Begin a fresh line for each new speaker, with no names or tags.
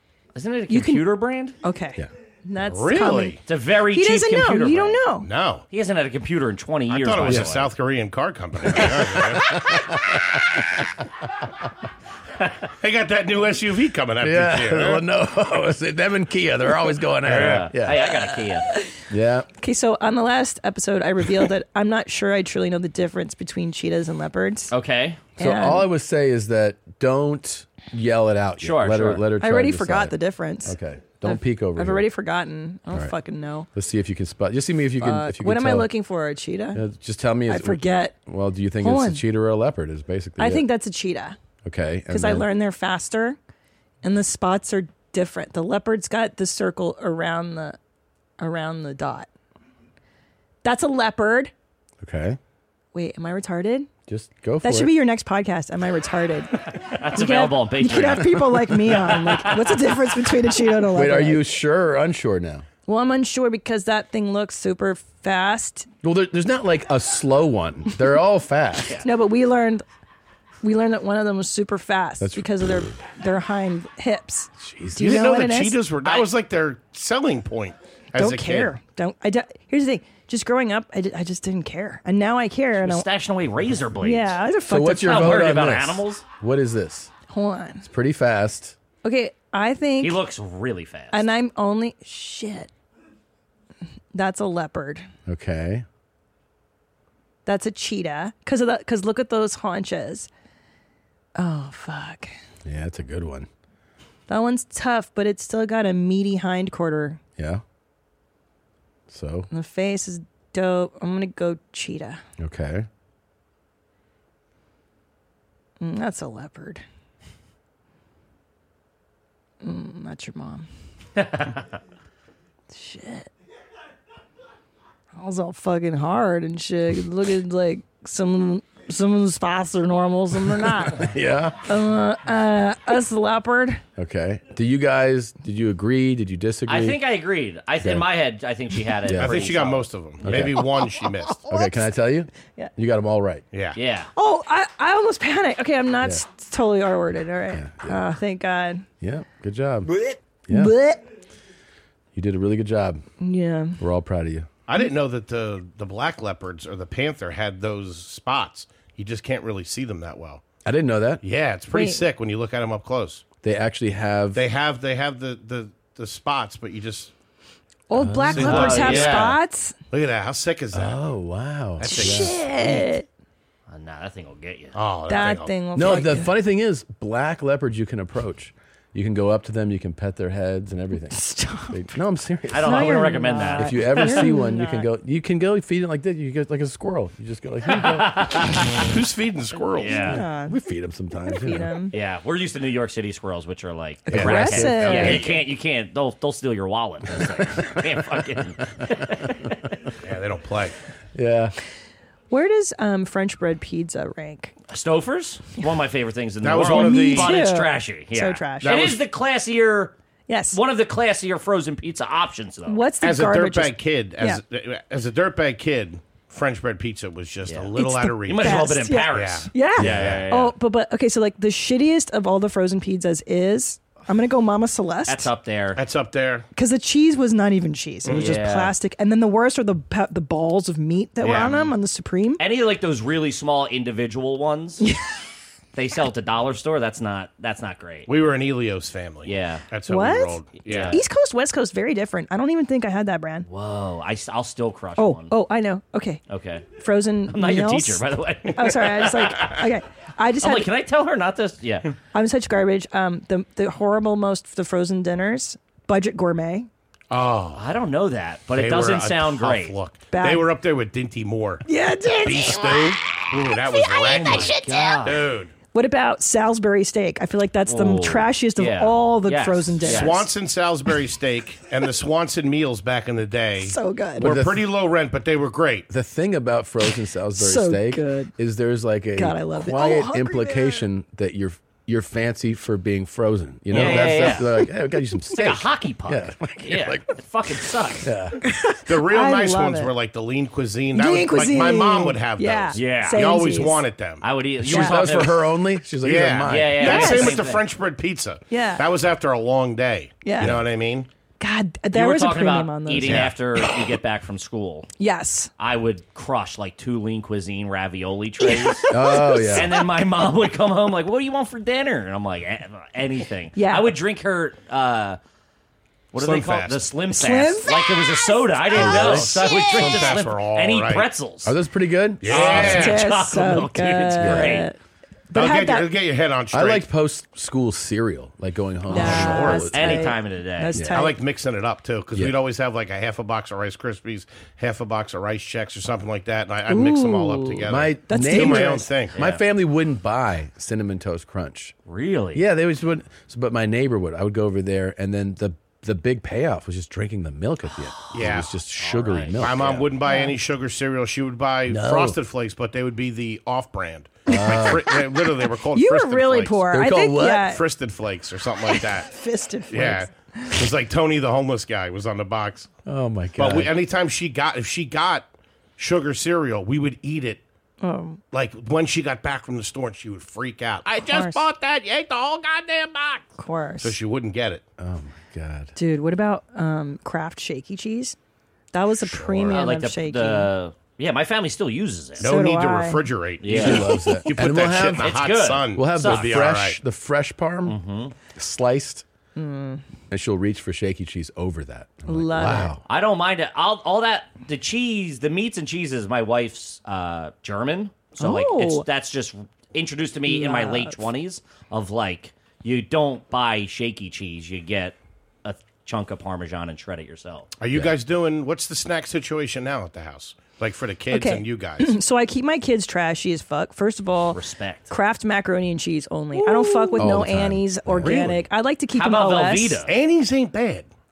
Isn't it a computer brand?
Okay. Yeah. That's
Really?
coming.
It's a very
He
cheap
doesn't know.
computer
You don't know.
No.
Oh. He hasn't had a computer in 20
I
years.
thought it
by
was
the
a
way.
South Korean car company. they got that new SUV coming up
Yeah,
this year.
Lenovo. Them and Kia, they're always going at it. Yeah.
Hey, I got a Kia.
Yeah.
Okay, so on the last episode, I revealed that I'm not sure I truly know the difference between cheetahs and leopards.
Okay.
So
And-
all I would say is that don't yell it out. yet.
Sure,
Let her.
sure.
Let her.
I
Try to
already
decide.
forgot the difference.
Okay. Don't
I've-
peek over.
I've
here.
already forgotten. I don't
All right.
fucking know.
Let's see if you can spot. Just see me if you can.
Fuck.
if you
what
can
am I
tell.
looking for? A cheetah?
Uh, just tell me.
I
is-
forget.
Well, do you think
Hold
it's
on.
a cheetah or a leopard? Is basically.
I
it.
think that's a cheetah
Okay.
because
and
I
then-
learned they're faster, and the spots are different. The leopard's got the circle around the around the dot. That's a leopard.
Okay.
Wait, am I retarded?
Just go for
That
it.
should be your next podcast. Am I retarded?
That's
You could
available
have-
on
You could
Patreon.
have people like me on. Like, what's the difference between a cheetah and a leopard?
Wait, are you sure or unsure now?
Well, I'm unsure because that thing looks super fast.
Well, there, there's not like a slow one. They're all fast.
No, but we learned we learned that one of them was super fast
That's-
because of their their hind hips. Do
you,
you,
didn't
know,
know,
what
that
it is?
cheetahs were? That was like their selling point. As
don't
a kid.
care. Don't I? Don't, here's the thing. Just growing up, I, di- I just didn't care, and now I care. And I,
Stashing away razor blades.
Yeah, I just
So
fucked
what's
up.
your
I'm
vote
worried
on
about
this?
animals.
What is this?
hold on.
It's pretty fast.
Okay, I think,
He looks really fast.
and I'm only shit. That's a leopard.
Okay.
That's a cheetah. Cause of the, cause look at those haunches. Oh fuck,
Yeah, that's a good one.
that one's tough, but it's still got a meaty hind quarter.
Yeah. So
The face is dope. I'm gonna go cheetah.
okay.
Mm, that's a leopard. Mm, that's your mom. shit. I was all fucking hard and shit. Look at like some some of the spots are normal, some are not.
Yeah.
uh, uh, us leopard.
Okay. Do you guys? Did you agree? Did you disagree?
I think I agreed. I th-
Okay.
in my head, I think she had it. Uh,
Yeah. I think
pretty
she got
solid.
most of them. Maybe one she missed.
Okay. Can I tell you?
Yeah.
You got them all right.
Yeah.
Yeah.
Oh, I, I almost panicked. Okay, I'm not
Yeah.
s totally R worded. All right. Oh, thank God.
Yeah. Good job. Yeah.
But
You did a really good job.
yeah.
We're all proud of you.
I didn't know that the the black leopards or the panther had those spots. You just can't really see them that well.
I didn't know that.
Yeah, it's pretty
Wait.
sick when you look at them up close.
They actually have.
They have they have the the, the spots, but you just
Old black
see
leopards
that.
have
Yeah.
spots.
look at that. How sick is that?
oh wow.
That's
Shit.
Uh, nah, that thing will get you.
Oh,
That thing will
No,
fuck
the
you.
funny thing is, black leopards you can approach. You can go up to them. You can pet their heads and everything.
Stop.
They- no, I'm serious.
I don't. I
No,
wouldn't
you're
recommend
not.
that.
If you ever
You're
see one, you can go.
not.
You can go feed it like this. You go like a squirrel. You just go like. Here you go.
Who's feeding squirrels?
Yeah.
God.
we feed them sometimes. You
Feed
know.
'em.
Yeah, we're used to New York City squirrels, which are like
Yeah.
crackheads.
Aggressive.
Yeah,
Okay.
you can't, you can't. They'll, they'll steal your wallet. Those things. Can't fucking-
Yeah, they don't play.
Yeah.
Where does um, French bread pizza rank?
Stofers, one of my favorite things in the
That was
world.
one of the- Me
but it's
too.
trashy. Yeah.
So trashy.
It
That
is
was-
the classier.
Yes.
One of the classier frozen pizza options, though.
What's the
as a
garbage-
dirtbag kid, as as a dirtbag kid, French bread pizza was just a little
It's
out
the
of reach.
You might as well have been in
best, yeah.
Paris.
Yeah.
yeah,
Oh, but but okay. So like the shittiest of all the frozen pizzas is I'm gonna go Mama Celeste
That's up there.
That's up there.
because the cheese was not even cheese; it was
Yeah.
just plastic. And then the worst are the pa- the balls of meat that were
Yeah.
on them on the supreme.
Any like those really small individual ones, they sell at the dollar store. That's not. That's not great.
We were an Elio's family.
Yeah.
That's how we
What?
rolled. Yeah.
East Coast, West Coast, very different. I don't even think I had that brand.
Whoa. I, will still crush
Oh,
one.
oh, I know. Okay,
Okay.
frozen.
I'm not your
meals.
teacher, by the way.
oh, sorry. I just like okay. I just
I'm
had
like, can I tell her not to? Yeah.
I'm such garbage. Um, the the horrible most the frozen dinners, budget gourmet.
Oh,
I don't know that, but
They
it
were
doesn't
a
sound
tough
great.
Look,
Bad.
they were up there with Dinty Moore.
Yeah, Dinty
Beef stew. Ooh, that was rank. dude.
What about Salisbury steak? I feel like that's the
Ooh,
trashiest of
yeah.
all the frozen dinners.
Swanson Salisbury steak and the Swanson meals back in the day.
So good.
Were
But the-
pretty low rent, but they were great.
The thing about frozen Salisbury
So
steak is there's like a
God, I love it.
quiet
Oh, hungry
implication that you're you're fancy for being frozen. You know,
Yeah,
that's,
yeah,
that's
yeah.
like, hey, I got you some
It's
steak.
like a hockey puck.
Yeah.
Yeah, it fucking sucks.
The real
I
nice
love
ones
it.
were like the lean cuisine. That
Lean
was, Like my
cuisine.
mom would have
Yeah.
those.
Yeah.
You always
Samesies.
wanted them.
I would eat-
She was those for her only. She's like,
yeah.
yeah, mine.
Yeah, yeah,
That
yeah.
same
Same
with the
thing.
French bread pizza.
Yeah.
That was after a long day.
Yeah.
You know what I mean?
God,
you
there
were
was a
talking
premium
about
on those.
eating
Yeah.
after you get back from school.
Yes.
I would crush like two lean cuisine ravioli trays.
Oh, yeah.
And then my mom would come home like, "What do you want for dinner?" And I'm like, "Eh, "Anything."
Yeah.
I would drink her. uh what
Slim
do they call
Fast.
it? The Slim Fast.
Slim
Like it was a soda. I didn't
Oh,
know. So I would drink the Slim and eat pretzels.
Are those pretty good?
Yeah. Oh, they're Chocolate so milk, dude, it's good. great. But
I'll
had
get you-
that-
it'll
your head on
I
straight.
like post school cereal, like going home.
Sure.
Any time of the day.
That's
I
tight.
like mixing it up too because
Yeah.
we'd always have like a half a box of Rice Krispies, half a box of Rice Chex, or something like that, and I, I mix them all up together.
My
do
neighbors-
my own thing.
My family wouldn't buy cinnamon toast crunch.
Really?
Yeah, they always would. So, but my neighbor would. I would go over there, and then the the big payoff was just drinking the milk at the end.
Yeah.
it was just sugary milk.
My mom wouldn't buy any sugar cereal. She would buy
No.
Frosted Flakes, but they would be the off-brand. Like, fri- they- literally, they were called.
You were
Fristed
really
Flakes.
poor. They were I called think- what? yeah.
Fristed Flakes or something like that.
Fisted flakes.
yeah, it was like Tony the homeless guy was on the box.
Oh my
But
god!
we, anytime she got, if she got sugar cereal, we would eat it.
Um,
Like when she got back from the store, and she would freak out. I
course.
just bought that. You ate the whole goddamn box.
Of course.
So she wouldn't get it.
Oh my god,
Dude, what about um Kraft shaky cheese? That was a premium
I like
of
the,
shaky.
the- yeah. My family still uses it.
No So do need to I. refrigerate.
Yeah,
He loves it.
You
put
and we'll
that shit
have,
in the It's hot good. sun.
We'll have the
It'll
fresh,
be all right.
the fresh parm sliced,
Mm.
and she'll reach for shaky cheese over that.
Love
wow.
I don't mind it. I'll, all that the cheese, the meats and cheeses. My wife's uh, German, so like it's
Oh.
that's just introduced to me in my late
Love.
twenties. Of like, you don't buy shaky cheese; you get a chunk of Parmesan and shred it yourself.
Are you guys doing? What's the snack situation now at the house? Like for the kids
Okay.
and you guys.
so I keep my kids trashy as fuck. First of all,
respect.
Kraft macaroni and cheese only. I don't fuck with
All
no
the time.
Annie's organic. I like to keep
How
them
about
OS.
Velveeta? Annie's ain't bad.